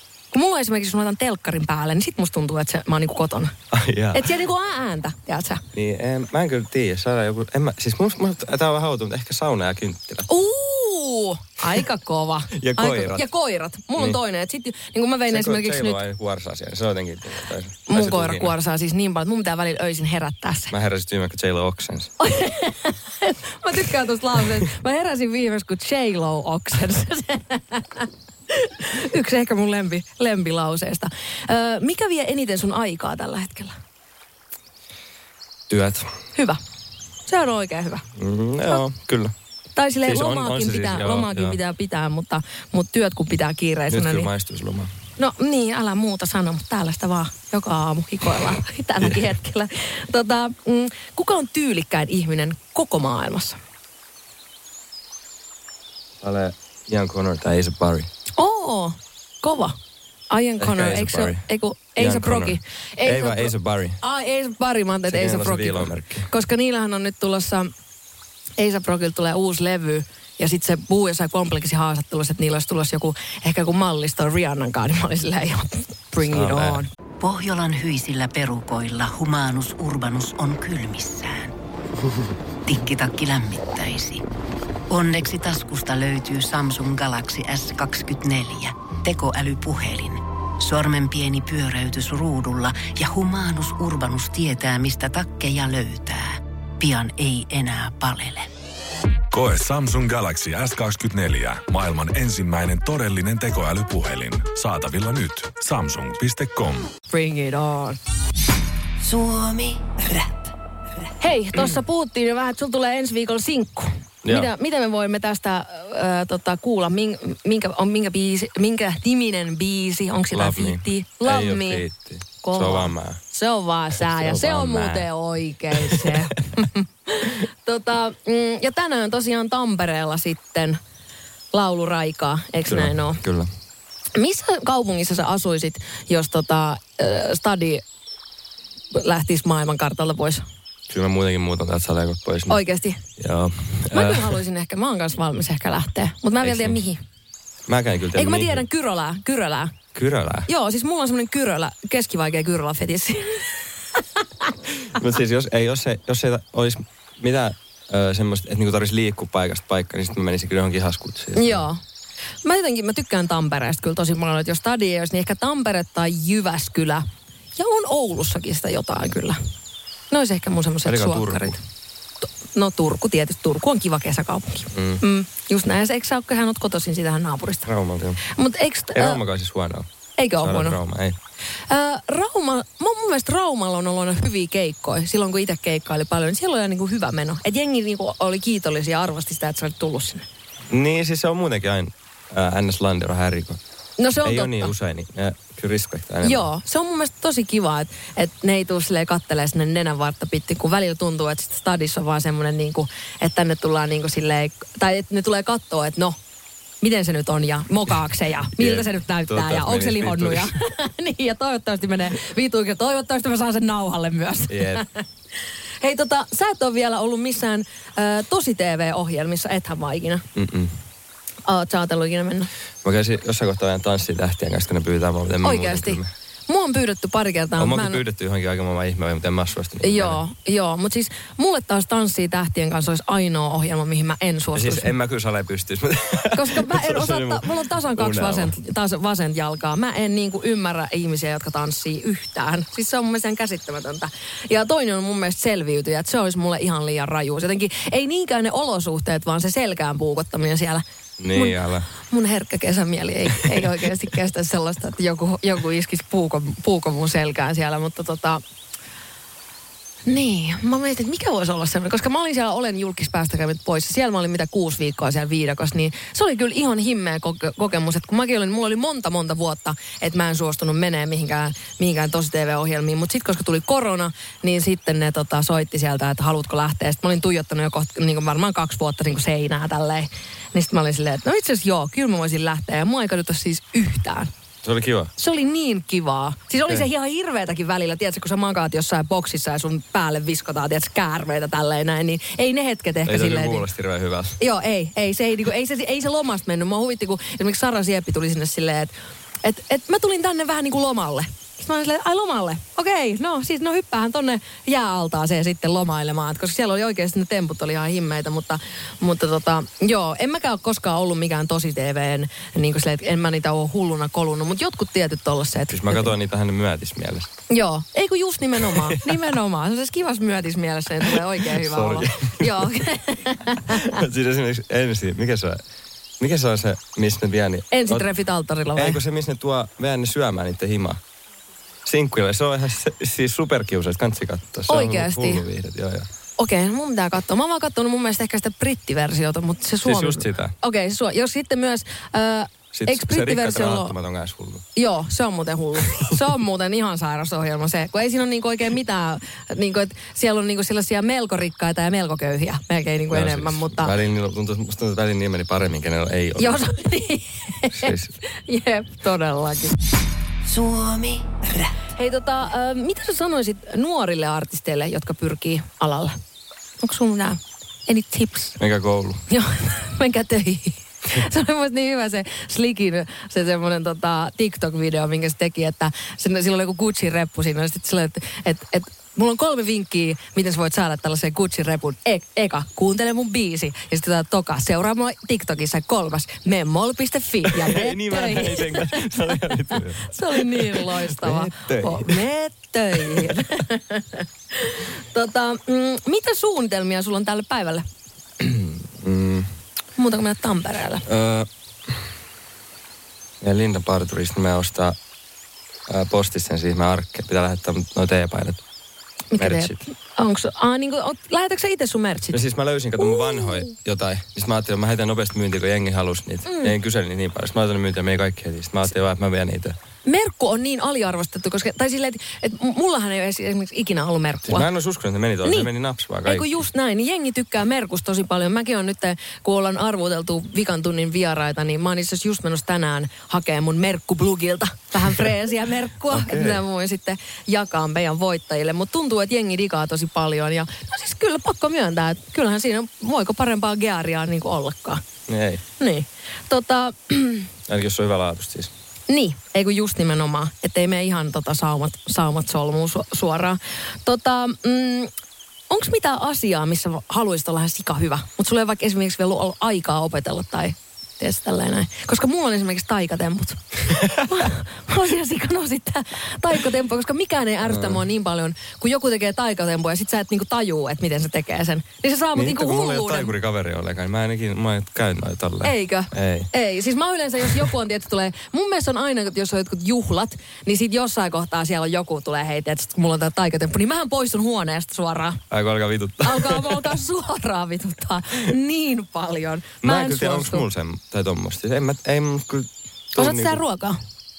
Kun mulla esimerkiksi, kun mä laitan telkkarin päälle, niin sit musta tuntuu, että se, mä oon niin kuin kotona. Ai jaa. Et siellä niin kuin ääntä, tiedätkö? Niin, en, mä en kyllä tiedä. Saadaan joku... En mä, siis musta, musta, tää on vähän outo, mutta ehkä sauna ja kynttilä. Uu, aika kova. Ja aika, koirat. Ja koirat. Mulla niin. on Niin. toinen. Et sit, niin kuin mä vein Se, kun esimerkiksi nyt, J-Lo aina kuorsaa siellä, niin se on jotenkin... tai se- tai mun se koira tuhina. kuorsaa siis niin paljon, että mun pitää välillä öisin herättää se. Mä heräsin tyhmä, kun J-Lo oksensi. Mä tykkään tuosta lauseesta. Mä heräsin viimeksi, kun J-Lo oksensi. Yksi ehkä mun lempi, lempilauseesta. Öö, mikä vie eniten sun aikaa tällä hetkellä? Työt. Hyvä. Se on oikein hyvä. Mm, joo, kyllä. Tai silleen Siis siis on- on lomaakin, se siis, pitää, joo, lomaakin joo. pitää pitää, mutta, mutta työt kun pitää Nyt kiireisenä. kyllä Niin, maistuisi lomaa. no niin, älä muuta sano, mutta täällä sitä vaan joka aamu hikoillaan tälläkin hetkellä. Tota, mm, kuka on tyylikkäin ihminen koko maailmassa? Ale Ian Connor tai Isa Barry. Oo, kova. Ian Connor, Asa eikö se Barry. ei kun Eisa Ian Connor. Broki. Ei vaan Asa Barry. Ai Eisa Barry, mä ajattelin, että Sekin Eisa on se Broki. viilamerkki. Koska niillähän on nyt tulossa, Eisa Brokilla tulee uusi levy, ja sitten se puu jossain kompleksi haastattelussa, että niillä olisi tulossa joku, ehkä joku mallisto Rihannan kanssa, niin mä olin silleen, joo, bring it Saa on. Pohjolan hyisillä perukoilla humanus urbanus on kylmissään. Tikkitakki lämmittäisi. Onneksi taskusta löytyy Samsung Galaxy S24. Tekoälypuhelin. Sormen pieni pyöräytys ruudulla ja humanus urbanus tietää, mistä takkeja löytää. Pian ei enää palele. Koe Samsung Galaxy S24. Maailman ensimmäinen todellinen tekoälypuhelin. Saatavilla nyt. Samsung.com. Bring it on. Suomi Rap. Hei, tuossa puhuttiin jo vähän, että sulla tulee ensi viikolla sinkku. Joo. Mitä, mitä me voimme tästä äh, tota, kuulla? Min, minkä, on, minkä, biisi, minkä niminen biisi? Onko sitä Love Me. fiittiä? Ei oo fiittiä. Kova. Se on vaan mä. Se on vaan sää Se ja on se vaan on mä. muuten oikein se. tota, mm, ja tänään tosiaan Tampereella sitten lauluraikaa, eikö Kyllä, näin ole? Kyllä. Missä kaupungissa sä asuisit, jos tota, äh, stadi lähtisi maailmankartalta pois? Kyllä mä muutenkin muutan täältä saleekot pois. niin- Oikeasti. Joo. Mä Äh, kyllä haluaisin ehkä, mä oon kanssa valmis ehkä lähteä, mutta mä en vielä Eiks tiedä niin? mihin. Mäkään en kyllä tiedä Eikö mä mihin. tiedän Kyrölää, Kyrölää. Kyrölää. Joo, siis mulla on semmoinen Kyrölä, keskivaikea Kyrölä fetissi. Mutta siis jos ei, jos ei, jos ei olisi mitään öö, semmoista, että niinku tarvitsisi liikkua paikasta paikkaan, niin sitten mä menisin kyllä johonkin haskutsiin. Joo. Mä jotenkin, mä tykkään Tampereesta kyllä tosi paljon, että jos stadi ei olisi, niin ehkä Tampere tai Jyväskylä. Ja on Oulussakin sitä jotain kyllä. Ne olisi ehkä mun semmoiset Eikä Turku. suokkarit. Tu- No Turku tietysti, Turku on kiva kesäkaupunki. Mm. Mm, just näin, Ja se- eikö sä ole, hän oot kotoisin sitähän naapurista. Raumalta, joo. Mut eikö, Ei äh, Raumakaan siis huonoa. eikö ole Saadaan huono? Rauma, ei. Äh, Rauma, mun, mun mielestä Raumalla on ollut aina hyviä keikkoja. Silloin kun itse keikkaili paljon, niin siellä oli niin kuin hyvä meno. Et jengi niin kuin oli kiitollisia ja arvosti sitä, että sä olit tullut sinne. Niin, siis se on muutenkin aina äh, NS Landero häirikö. No se on ei totta. ole niin usein, niin äh, kyllä respektaa enemmän. Joo, se on mun mielestä tosi kiva, että et ne ei tule silleen kattelee sinne nenän vartta pitkin, kun välillä tuntuu, että sit stadissa on vaan semmoinen, niinku, että tänne tullaan niinku silleen, tai että ne tulee katsoa, että no, miten se nyt on ja mokaakse ja miltä Jep. se nyt näyttää ja Toivottavasti onko se menisi lihonnut ja, vituiksi. niin, ja toivottavasti menee vituikin. ja Toivottavasti mä saan sen nauhalle myös. Jep. Hei tota, sä et ole vielä ollut missään ö, tosi TV-ohjelmissa, ethän vaan ikinä. Mm-mm. Oot sä ajatellut ikinä mennä? Mä käsin jossain kohtaa ajan tanssiin tähtien kanssa, kun ne pyytää mua, mutta en mä muuten Oikeasti. kyllä mä- Mua on pyydetty pari kertaa. Oon mutta No, mä mä en- kyllä pyydetty johonkin aika maailman ihmeen, mutta en mä suostu. niin Joo, joo. Mutta siis mulle taas Tanssii tähtien kanssa olisi ainoa ohjelma, mihin mä en Ja suostuisi. Siis en mä kyllä sale pystyisi. mutta- Koska mä Se en on osaa, semmoinen ta- mulla on tasan kaksi unelma. vasent, tas, vasent jalkaa. Mä en niinku ymmärrä ihmisiä, jotka tanssii yhtään. Siis se on mun mielestä ihan käsittämätöntä. Ja toinen on mun mielestä selviytyjä, että se olisi mulle ihan liian rajuus. Jotenkin ei niinkään ne olosuhteet, vaan se selkään puukottaminen siellä. Niin, älä. Mun herkkä kesämieli ei, ei oikeasti kestä sellaista, että joku, joku iskisi puukon, puukon mun selkään siellä, mutta tota... Niin, mä mietin, että mikä voisi olla semmoinen, koska mä olin siellä Olen julkispäästäkäymät pois. Siellä mä olin mitä kuusi viikkoa siellä viidakossa, niin se oli kyllä ihan himmeä koke- kokemus. Että kun mäkin olin, mulla oli monta monta vuotta, että mä en suostunut menee mihinkään, mihinkään tosi TV-ohjelmiin. Mutta sitten koska tuli korona, niin sitten ne tota, soitti sieltä, että haluatko lähteä. Sitten mä olin tuijottanut jo kohta, niin kuin varmaan kaksi vuotta niin kuin seinää tälleen. Niin sitten mä olin silleen, että no itse asiassa joo, kyllä mä voisin lähteä. Ja mua ei kaduta siis yhtään. Se oli kiva. Se oli niin kivaa. Siis oli se Okei. ihan hirveetäkin välillä, tiedätkö, kun sä makaat jossain boksissa ja sun päälle viskotaan, tiedätkö, käärmeitä tälleen näin, niin ei ne hetket ehkä Ei se kyllä silleen... niin- kuulosti hirveän hyvältä. Joo, ei, ei se, ei, niinku, ei, se, ei se lomasta mennyt. Mua huvitti, kun esimerkiksi Sara Sieppi tuli sinne silleen, että et, et mä tulin tänne vähän niin kuin lomalle. Sitten mä olin silleen, ai lomalle, okei, no siis no hyppäähän tonne jääaltaaseen sitten lomailemaan, Et koska siellä oli oikeasti ne temput oli ihan himmeitä, mutta, mutta tota, joo, en mäkään ole koskaan ollut mikään tosi TVn, niin kuin silleen, että en mä niitä ole hulluna kolunnut, mutta jotkut tietyt tollaset. Siis mä katsoin niitä hänen myötismielessä. Joo, ei kun just nimenomaan, nimenomaan. Se on kivas myötis mielessä, niin tulee oikein hyvä Sorry. olo. Joo, siis esimerkiksi ensi, mikä se on? Mikä se on se, missä ne vie? Niin... ensitreffit alttarilla vai? Eikö se, missä ne tuo vähän ne syömään niiden himaa? Sinkkuille. Se on ihan se, siis superkiusa, että kansi katsoa. Se Oikeasti? on hullu viihdet, joo joo. Okei, no mun pitää katsoa. Mä oon vaan katsonut mun mielestä ehkä sitä brittiversiota, mutta se suomi... Siis just sitä. Okei, okay, su- jos sitten myös... Äh, eikö Sitten se rikkaat brittiversio ole... rahattomat on kanssa hullu. Joo, se on muuten hullu. Se on muuten ihan sairas ohjelma se, kun ei siinä ole niinku oikein mitään, niinku, et siellä on niinku sellaisia melko rikkaita ja melko köyhiä melkein niinku Joo, enemmän, siis mutta... Välin, niillä- tuntuu, musta tuntuu, että välin niillä meni paremmin, kenellä ei ole. Joo, se on niin. Siis- Jep, todellakin. Suomi Rap. Hei tota, äh, mitä sä sanoisit nuorille artisteille, jotka pyrkii alalle? Onko sulla mitään any tips? Mikä koulu? Joo, menkää töihin. Se oli musta niin hyvä se Slikin, se semmoinen tota, TikTok-video, minkä se teki, että sen, sillä oli joku Gucci-reppu siinä, ja sitten sillä, että, että, että mulla on kolme vinkkiä, miten sä voit saada tällaisen Gucci-repun. E- eka, kuuntele mun biisi. Ja sitten tää toka, seuraa mua TikTokissa. Kolmas, mene mol.fi ja mene niin töihin. senkään. Se oli ihan vittu hyvä. Se oli niin loistava. Mene töihin. Oh, mene töihin. tota, mm, mitä suunnitelmia sulla on tälle päivälle? Muuta kuin mennä Tampereelle. Öö, ja Linda Parturista me ostaa öö, postissa sen siihen arkkeen. Pitää lähettää nuo teepaidat. Mitkä Merchit. teet? Onko ah, niin kuin, lähetätkö sä itse sun merchit? No siis mä löysin, kato mun vanhoja jotain. Niin sit mä ajattelin, että mä heitän nopeasti myyntiin, kun jengi halusi niitä. Mm. Ei kyseli niitä niin paljon. Sit mä ajattelin myyntiä, me ei kaikki heti. Sit mä ajattelin vaan, että mä vien niitä. Siis Merkku on niin aliarvostettu, koska, tai silleen, että, että mullahan ei ole esi- esimerkiksi ikinä ollut Siis merkkua. mä en olisi uskonut, että ne meni tuolla. Niin. Niin. Ne meni naps vaan Ei kaikki. kun just näin, niin jengi tykkää merkusta tosi paljon. Mäkin on nyt, kun ollaan arvuteltu vikan tunnin vieraita, niin mä oon itse asiassa just menossa tänään hakemaan mun merkkublogilta vähän freesiä merkkua, okay. mitä mä voin sitten jakaa meidän voittajille. Mutta tuntuu, että jengi digaa tosi paljon ja no siis kyllä pakko myöntää, että kyllähän siinä voiko parempaa geariaa niin kuin ollakaan. Niin ei. Niin. Tota, Ainakin jos se on hyvä laatusta siis. Niin, ei kun just nimenomaan, ettei mene ihan tota saumat, saumat solmuun su- suoraan. Tota, mm, onko mitään asiaa, missä va- haluaisit olla ihan sika hyvä, mutta sulla ei vaikka esimerkiksi vielä ollut aikaa opetella tai tiedätkö, tälleen näin. Koska mulla on esimerkiksi taikatemput. mä, mä olisin ihan sikana sitä taikatempua, koska mikään ei Mm. ärsytä mua niin paljon, kun joku tekee taikatempua ja sit sä et niinku tajuu, että miten se tekee sen. Niin se saa mut Niin, niinku kun mulla ei ole hulluuden. taikurikaveri ollenkaan, niin mä ainakin mä en käy noin tolleen. Eikö? Ei. Ei. Siis mä yleensä, jos joku on tietty tulee, mun mielestä on aina, jos on jotkut juhlat, niin sit jossain kohtaa siellä on joku tulee heitä, että mulla on tää taikatemppu, niin mähän poistun huoneesta suoraan. Aiko alkaa vituttaa. Alkaa mä alkaa suoraan vituttaa niin paljon. Mä, en kyllä tiedä, onko mulla sen tai tommoista. Siis en mä, ei mun kyllä... tuu Osaat sä niinku- ruokaa?